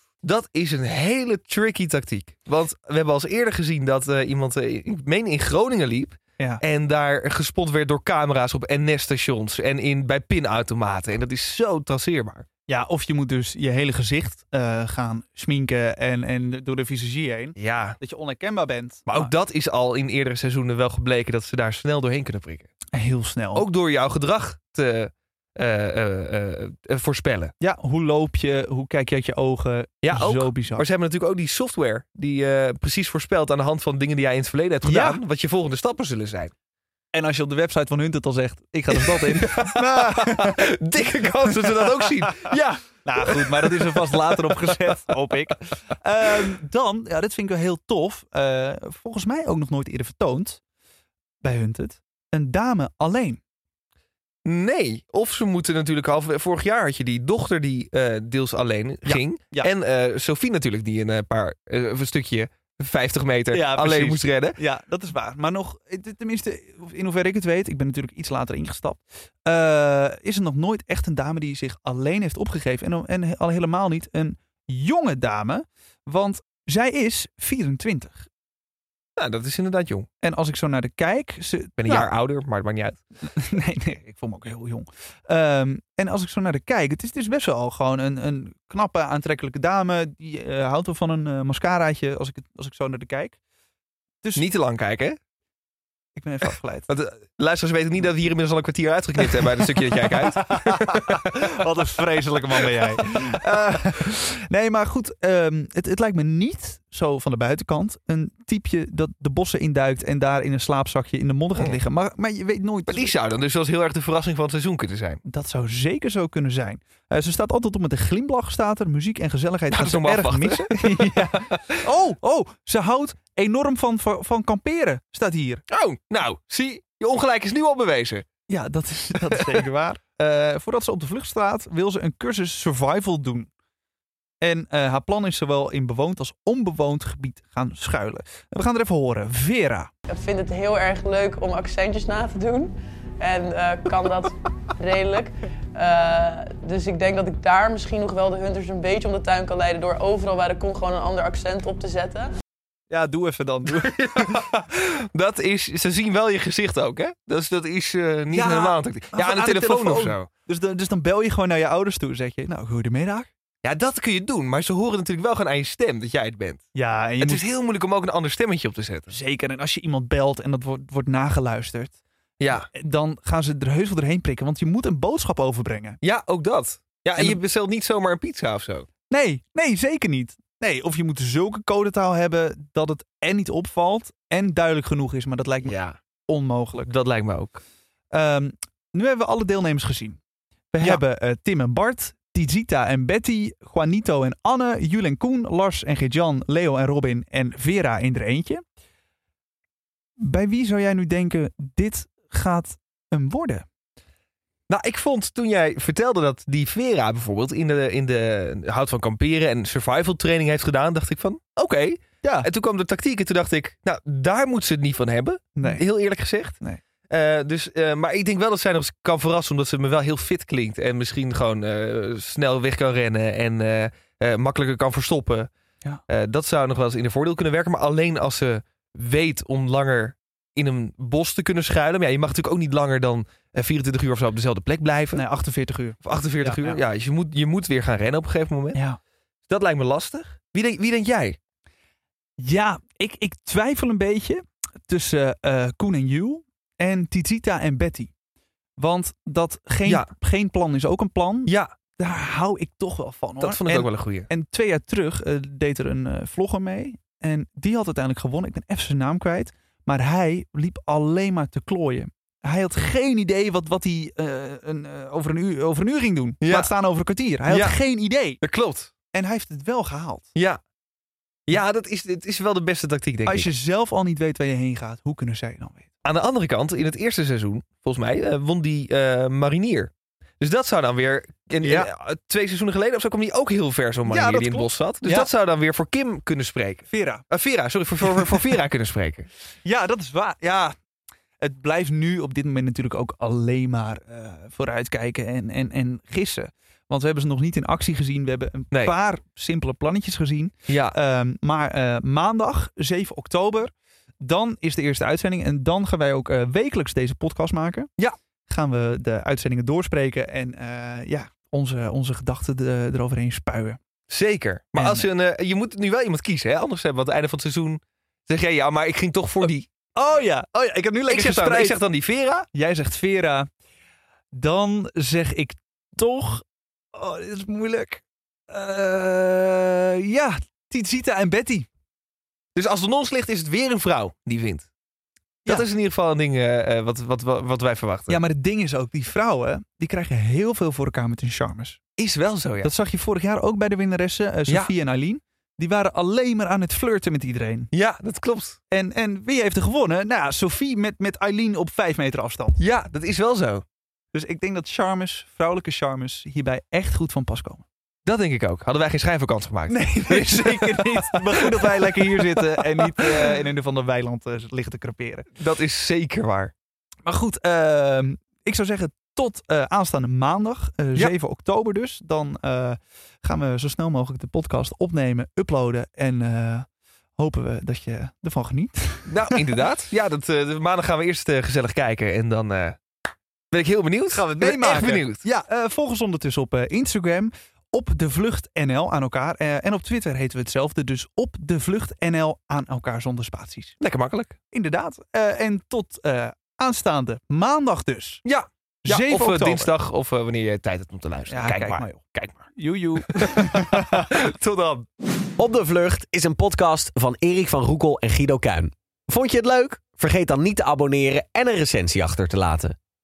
Dat is een hele tricky tactiek. Want we hebben al eens eerder gezien dat eh, iemand, eh, ik meen in Groningen liep. Ja. En daar gespot werd door camera's op NS-stations en in, bij pinautomaten. En dat is zo traceerbaar. Ja, of je moet dus je hele gezicht eh, gaan sminken en, en door de visagie heen. Ja. Dat je onherkenbaar bent. Ah, Maar ook dat is al in eerdere seizoenen wel gebleken dat ze daar snel doorheen kunnen prikken. Heel snel. Ook door jouw gedrag te eh, eh, eh, eh, voorspellen. Ja, hoe loop je? Hoe kijk je uit je ogen? Ja, ook. Zo bizar. Maar ze hebben natuurlijk ook die software die eh, precies voorspelt aan de hand van dingen die jij in het verleden hebt Ja. gedaan. Wat je volgende stappen zullen zijn. En als je op de website van hun het al zegt, ik ga de stad in. Nou, Dikke kans dat ze dat ook zien. Ja. Nou goed, maar dat is er vast later op gezet, hoop ik. Ehm, dan, ja, dit vind ik wel heel tof. eh, volgens mij ook nog nooit eerder vertoond bij Hunted. Een dame alleen. Nee, of ze moeten natuurlijk half. Vorig jaar had je die dochter die eh, deels alleen ging. ja. En eh, Sophie natuurlijk, die een eh, paar eh, een stukje 50 meter Ja, alleen precies. moest redden. Ja, dat is waar. Maar nog, eh, tenminste, in hoeverre ik het weet, ik ben natuurlijk iets later ingestapt. eh, is er nog nooit echt een dame die zich alleen heeft opgegeven. En, en al helemaal niet een jonge dame. Want zij is 24. Nou, dat is inderdaad jong. En als ik zo naar de kijk. Ze, ik ben een jaar ouder, maar het maakt niet uit. nee, nee, ik voel me ook heel jong. Ehm, en als ik zo naar de kijk, het is dus best wel gewoon een, een knappe, aantrekkelijke dame. Die eh, houdt wel van een eh, mascaraatje als ik, het- als ik zo naar de kijk. Dus Niet te lang kijken, hè? ik ben even afgeleid. Want eh, luisteraars weten niet dat we hier inmiddels al een kwartier uitgeknipt hebben bij het stukje dat jij kijkt. Wat een vreselijke man ben jij. Eh, nee, maar goed. ehm, het, het lijkt me niet zo van de buitenkant. Een typeje dat de bossen induikt en daar in een slaapzakje in de modder gaat liggen. Maar, maar je weet nooit. Maar die zou dan dus wel eens heel erg de verrassing van het seizoen kunnen zijn. Dat zou zeker zo kunnen zijn. Eh, ze staat altijd op met een glimlach, staat er. Muziek en gezelligheid Nou, gaat ze dat is erg nog maar missen. ja. Oh, oh, ze houdt enorm van, van, van kamperen, staat hier. Oh, nou, zie, je ongelijk is nu al bewezen. Ja, dat is, dat is zeker waar. Eh, voordat ze op de vlucht staat, wil ze een cursus survival doen. En eh, haar plan is zowel in bewoond als onbewoond gebied gaan schuilen. We gaan er even horen. Vera. Ik vind het heel erg leuk om accentjes na te doen. En eh, kan dat redelijk. Eh, dus ik denk dat ik daar misschien nog wel de hunters een beetje om de tuin kan leiden... door overal waar ik kon gewoon een ander accent op te zetten. Ja, doe even dan. Doe. Dat is, ze zien wel je gezicht ook, hè? Dus dat is eh, niet Ja, helemaal een tactiek. aan Ja, aan de, telefoon, of zo. Dus dan, dus dan bel je gewoon naar je ouders toe en zeg je, nou, goedemiddag. Ja, dat kun je doen, maar ze horen natuurlijk wel gewoon aan je stem dat jij het bent. Ja, en je het moet- is heel moeilijk om ook een ander stemmetje op te zetten. Zeker, en als je iemand belt en dat wordt, wordt nageluisterd, Ja, dan gaan ze er heus wel doorheen prikken, want je moet een boodschap overbrengen. ja ook dat. Ja, en, En je dan- bestelt niet zomaar een pizza of zo. Nee, nee, zeker niet. Nee, of je moet zulke codetaal hebben dat het en niet opvalt en duidelijk genoeg is, maar dat lijkt me Ja, onmogelijk. dat lijkt me ook. Ehm, nu hebben we alle deelnemers gezien. We hebben eh, Tim en Bart, Tizita en Betty, Juanito en Anne, Jul en Koen, Lars en Gejan, Leo en Robin en Vera in er eentje. Bij wie zou jij nu denken, dit gaat hem worden? Nou, ik vond toen jij vertelde dat die Vera bijvoorbeeld in de, in de hout van kamperen en survival training heeft gedaan, dacht ik van, oké. Ja. En toen kwam de tactiek en toen dacht ik, nou, daar moet ze het niet van hebben. Nee. Heel eerlijk gezegd. Nee. Eh, dus, eh, maar ik denk wel dat zij nog eens kan verrassen, omdat ze me wel heel fit klinkt. En misschien gewoon eh, snel weg kan rennen en eh, eh, makkelijker kan verstoppen. Ja. Eh, dat zou nog wel eens in een voordeel kunnen werken. Maar alleen als ze weet om langer in een bos te kunnen schuilen. Maar ja, je mag natuurlijk ook niet langer dan eh, 24 uur of zo op dezelfde plek blijven. Nee, 48 uur. Of 48 Ja, uur. ja. Ja, dus je moet, je moet weer gaan rennen op een gegeven moment. Ja. Dat lijkt me lastig. Wie, denk- wie denk jij? Ja, ik, ik twijfel een beetje tussen eh, Koen en Jules en Tizita en Betty. Want dat geen, Ja. geen plan is ook een plan. Ja, Daar hou ik toch wel van. Hoor. dat vond ik en, ook wel een goeie. En twee jaar terug eh, deed er een eh, vlogger mee. En die had uiteindelijk gewonnen. Ik ben even zijn naam kwijt. Maar hij liep alleen maar te klooien. Hij had geen idee wat, wat hij eh, een, eh, over, een uur, over een uur ging doen. Ja. Laat staan over een kwartier. Hij Ja. had geen idee. Dat klopt. En hij heeft het wel gehaald. Ja. Ja, dat is, het is wel de beste tactiek, denk Hm. Als ik. je zelf al niet weet waar je heen gaat, hoe kunnen zij het nou dan weten? Aan de andere kant, in het eerste seizoen, volgens mij, eh, won die eh, Marinier. Dus dat zou dan weer... En, Ja. en, eh, twee seizoenen geleden of zo kwam die ook heel ver, zo'n Marinier dat die in het klopt. bos zat. Dus Ja. dat zou dan weer voor Kim kunnen spreken. Vera. Eh, Vera, sorry, voor, voor, voor Vera kunnen spreken. Ja, dat is waar. Ja, het blijft nu op dit moment natuurlijk ook alleen maar eh, vooruitkijken en, en, en gissen. Want we hebben ze nog niet in actie gezien. We hebben een paar simpele plannetjes gezien. Ja. maar eh, maandag, 7 oktober, dan is de eerste uitzending. En dan gaan wij ook eh, wekelijks deze podcast maken. Ja. Gaan we de uitzendingen doorspreken en eh, ja, onze, onze gedachten de- eroverheen spuien. Zeker. Maar als je, een, eh, je moet nu wel iemand kiezen, hè? anders hebben we aan het einde van het seizoen... Zeg jij, ja, maar ik ging toch voor die... Oh ja, oh ja ik heb nu lekker ik zeg, dan, ik gespreid. zeg dan die Vera. Jij zegt Vera. Dan zeg ik toch. Oh, dit is moeilijk. Eh, ja, Tizita en Betty. Dus als het aan ons ligt, is het weer een vrouw die wint. Dat is in ieder geval een ding eh, eh, wat, wat, wat, wat wij verwachten. Ja, maar het ding is ook, die vrouwen, die krijgen heel veel voor elkaar met hun charmes. Is wel zo, ja. Dat zag je vorig jaar ook bij de winnaressen, eh, Sophie en Aileen. Die waren alleen maar aan het flirten met iedereen. Ja, dat klopt. En, en wie heeft er gewonnen? Nou, ja, Sophie met, met Aileen op vijf meter afstand. Ja, dat is wel zo. Dus ik denk dat charmes, vrouwelijke charmes, hierbij echt goed van pas komen. Dat denk ik ook. Hadden wij geen schijnvakantie gemaakt. Nee, nee, zeker niet. Maar goed dat wij lekker hier zitten en niet eh, in een of ander weiland eh, liggen te creperen. Dat is zeker waar. Maar goed, ehm, ik zou zeggen tot eh, aanstaande maandag, eh, 7 oktober dus. Dan eh, gaan we zo snel mogelijk de podcast opnemen, uploaden en eh, hopen we dat je ervan geniet. Nou, inderdaad. Ja, dat, eh, de maandag gaan we eerst eh, gezellig kijken. En dan eh, ben ik heel benieuwd. Gaan we het meemaken. echt benieuwd. Ja, eh volg ons ondertussen op eh, Instagram. Op de Vlucht NL aan elkaar. Eh, en op Twitter heten we hetzelfde. Dus op de Vlucht NL aan elkaar zonder spaties. Lekker makkelijk. Inderdaad. Eh, en tot eh, aanstaande maandag dus. Ja. Ja, 7 of eh, oktober. dinsdag of eh, wanneer je tijd hebt om te luisteren. Ja, kijk, kijk maar. maar, joh. Kijk maar. Joejoe. Tot dan. Op de Vlucht is een podcast van Erik van Roekel en Guido Kuin. Vond je het leuk? Vergeet dan niet te abonneren en een recensie achter te laten.